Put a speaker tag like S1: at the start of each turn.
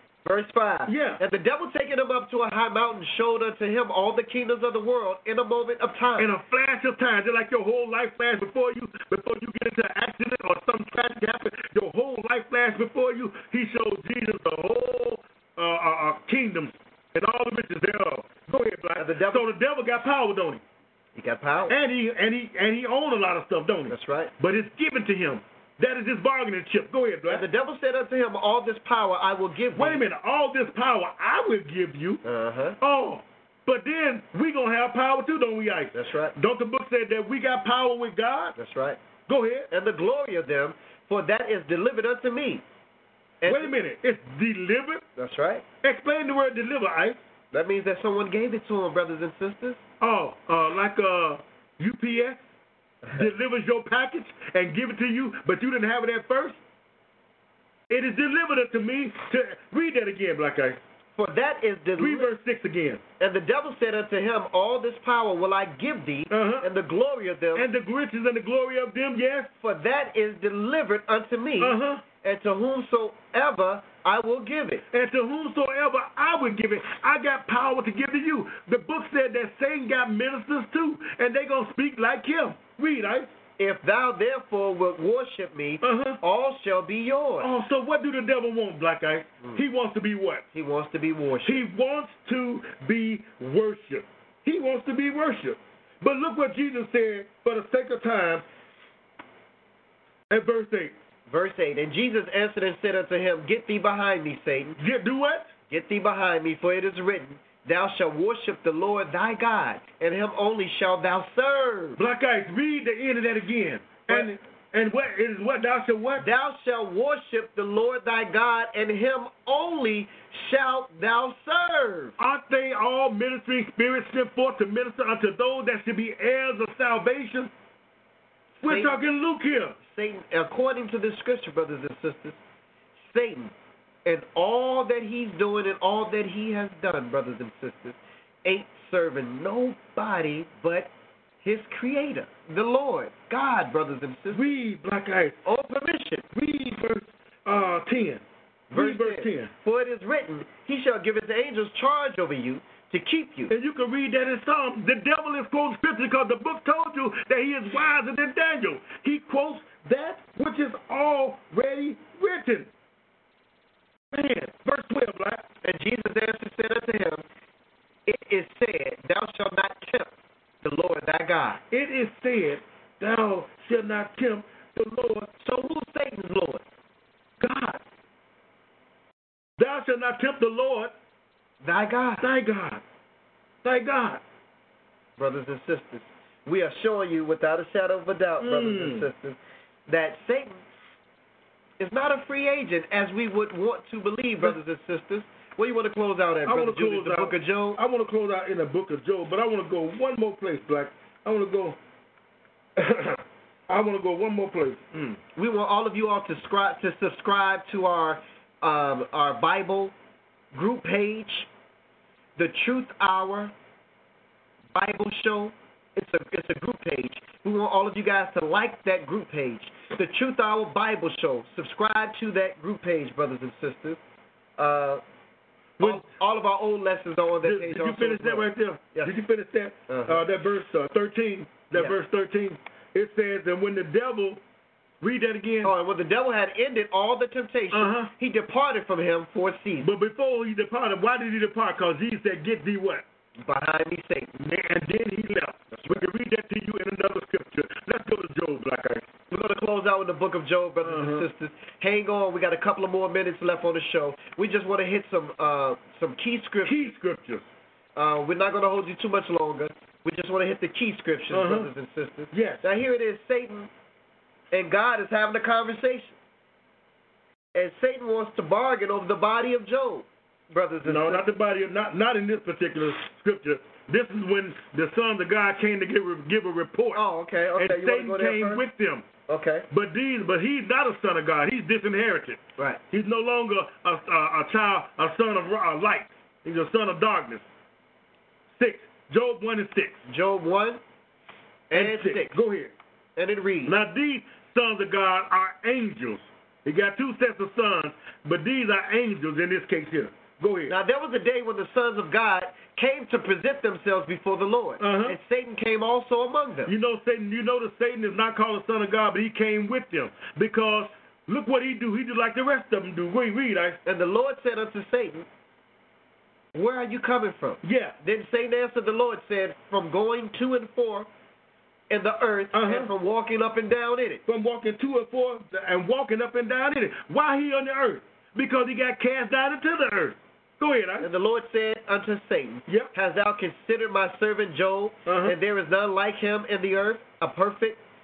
S1: Verse 5.
S2: Yeah.
S1: And the devil taking him up to a high mountain showed unto him all the kingdoms of the world in a moment of time.
S2: In a flash of time, just like your whole life flash before you, before you get into an accident or some tragic happen, your whole life flash before you, he showed Jesus the whole uh, uh, uh, kingdoms and all the riches thereof. Go ahead, Black.
S1: The devil-
S2: so the devil got power, don't
S1: he
S2: he?
S1: got power.
S2: And he and he and he owned a lot of stuff, don't he?
S1: That's right.
S2: But it's given to him. That is his bargaining chip. Go ahead, Black.
S1: And the devil said unto him, All this power I will give
S2: Wait a
S1: thee.
S2: minute. All this power I will give you.
S1: Uh huh.
S2: Oh, but then we gonna have power too, don't we, Ice?
S1: That's right.
S2: Don't the book say that we got power with God?
S1: That's right.
S2: Go ahead.
S1: And the glory of them, for that is delivered unto me. And
S2: Wait a minute. It's delivered.
S1: That's right.
S2: Explain the word deliver, Ice.
S1: That means that someone gave it to him, brothers and sisters.
S2: Oh, uh, like uh, UPS delivers your package and give it to you, but you didn't have it at first. It is delivered unto me. To read that again, Black Ice.
S1: For that is
S2: Read
S1: delivered.
S2: verse six again.
S1: And the devil said unto him, All this power will I give thee,
S2: Uh-huh.
S1: and the glory of them,
S2: And the riches and the glory of them, yes.
S1: for that is delivered unto me,
S2: Uh huh.
S1: and to whomsoever I will give it.
S2: and to whomsoever I would give it, I got power to give to you. The book said that Satan got ministers too, and they gonna speak like him. Read, I.
S1: If thou therefore wilt worship me,
S2: Uh huh.
S1: all shall be yours.
S2: Oh, so what do the devil want, Black Ice? He wants to be what?
S1: He wants to be worshipped.
S2: He wants to be worshipped. He wants to be worshipped. But look what Jesus said for the sake of time At verse 8.
S1: Verse 8 And Jesus answered and said unto him, Get thee behind me, Satan.
S2: Get, do what?
S1: Get thee behind me, for it is written, Thou shalt worship the Lord thy God, and him only shalt thou serve.
S2: Black Ice, read the end of that again. And and what it is what thou shalt what?
S1: Thou shalt worship the Lord thy God, and him only shalt thou serve.
S2: Aren't they all ministering spirits sent forth to minister unto those that should be heirs of salvation? We're
S1: Satan-
S2: talking Luke here.
S1: Satan, according to the scripture, brothers and sisters, Satan and all that he's doing and all that he has done, brothers and sisters, ain't serving nobody but his creator, the Lord, God, brothers and sisters.
S2: Read Black Ice.
S1: All permission.
S2: Read verse uh ten. Read verse ten.
S1: For it is written, He shall give his angels charge over you to keep you.
S2: And you can read that in Psalms. The devil is quoting scripture because the book told you that he is wiser than Daniel. He quotes that which is already written. Man, verse 12, right?
S1: And Jesus answered said unto him, It is said, Thou shalt not tempt the Lord thy God.
S2: It is said, Thou shalt not tempt the Lord.
S1: So who's Satan's Lord?
S2: God. Thou shalt not tempt the Lord,
S1: Thy God.
S2: thy God. Thy God.
S1: Brothers and sisters, we are showing you without a shadow of a doubt, brothers and
S2: Mm.
S1: sisters, that Satan is not a free agent as we would want to believe, brothers and sisters. What do you want to close out at,
S2: I
S1: Brother
S2: want to
S1: Julius,
S2: close
S1: the
S2: out.
S1: book of Job?
S2: I want to close out in the book of Job, but I want to go one more place, Black. I want to go. I want to go one more place.
S1: Mm. We want all of you all to subscribe to subscribe to our um, our Bible group page, the Truth Hour Bible Show. It's a it's a group page. We want all of you guys to like that group page, the Truth Hour Bible Show. Subscribe to that group page, brothers and sisters. Uh, all,
S2: When-
S1: all of our old lessons are on that
S2: Did,
S1: page.
S2: did you
S1: also
S2: finish
S1: as
S2: that
S1: well.
S2: right there?
S1: Yes.
S2: Did you finish that?
S1: Uh-huh.
S2: Uh, that verse uh, 13. That
S1: Yeah.
S2: verse 13. It says, and when the devil, read that again.
S1: Oh, and when the devil had ended all the temptation,
S2: Uh-huh.
S1: he departed from him for a season.
S2: But before he departed, why did he depart? Because he said, get thee what?
S1: Behind me, Satan.
S2: And then he left. We can read that to you in another scripture. Let's go to Job, Black Ice.
S1: We're going to close out with the book of Job, brothers and
S2: Uh-huh.
S1: sisters. Hang on, we got a couple of more minutes left on the show. We just want to hit some uh, some key scriptures.
S2: Key scriptures.
S1: Uh, we're not going to hold you too much longer. We just want to hit the key scriptures,
S2: Uh-huh.
S1: brothers and sisters.
S2: Yes.
S1: Now here it is, Satan and God is having a conversation, and Satan wants to bargain over the body of Job, brothers and
S2: No,
S1: sisters.
S2: not the body. of- Not not in this particular scripture. This is when the sons of God came to give a, give a report,
S1: Oh, okay,
S2: and
S1: okay. you
S2: Satan
S1: want to go there
S2: came
S1: first?
S2: with them.
S1: Okay,
S2: But these, but he's not a son of God. He's disinherited.
S1: right.
S2: He's no longer a, a, a child, a son of uh, light. He's a son of darkness. Six. Job one and six.
S1: Job one and, six,
S2: Go ahead.
S1: and it reads.
S2: Now these sons of God are angels. He got two sets of sons, but these are angels in this case here. Go ahead.
S1: Now there was a day when the sons of God came to present themselves before the Lord,
S2: Uh-huh.
S1: and Satan came also among them.
S2: You know Satan. You know that Satan is not called the son of God, but he came with them because look what he do. He do like the rest of them do. Read, read. I
S1: And the Lord said unto Satan, Where are you coming from?
S2: yeah.
S1: Then Satan answered the Lord, said, From going to and fro in the earth,
S2: Uh-huh.
S1: and from walking up and down in it.
S2: From walking to and forth and walking up and down in it. Why he on the earth? Because he got cast down into the earth. Go ahead. I
S1: And the Lord said unto Satan,
S2: Yep.
S1: Hast thou considered my servant Job,
S2: Uh-huh.
S1: and there is none like him in the earth, a perfect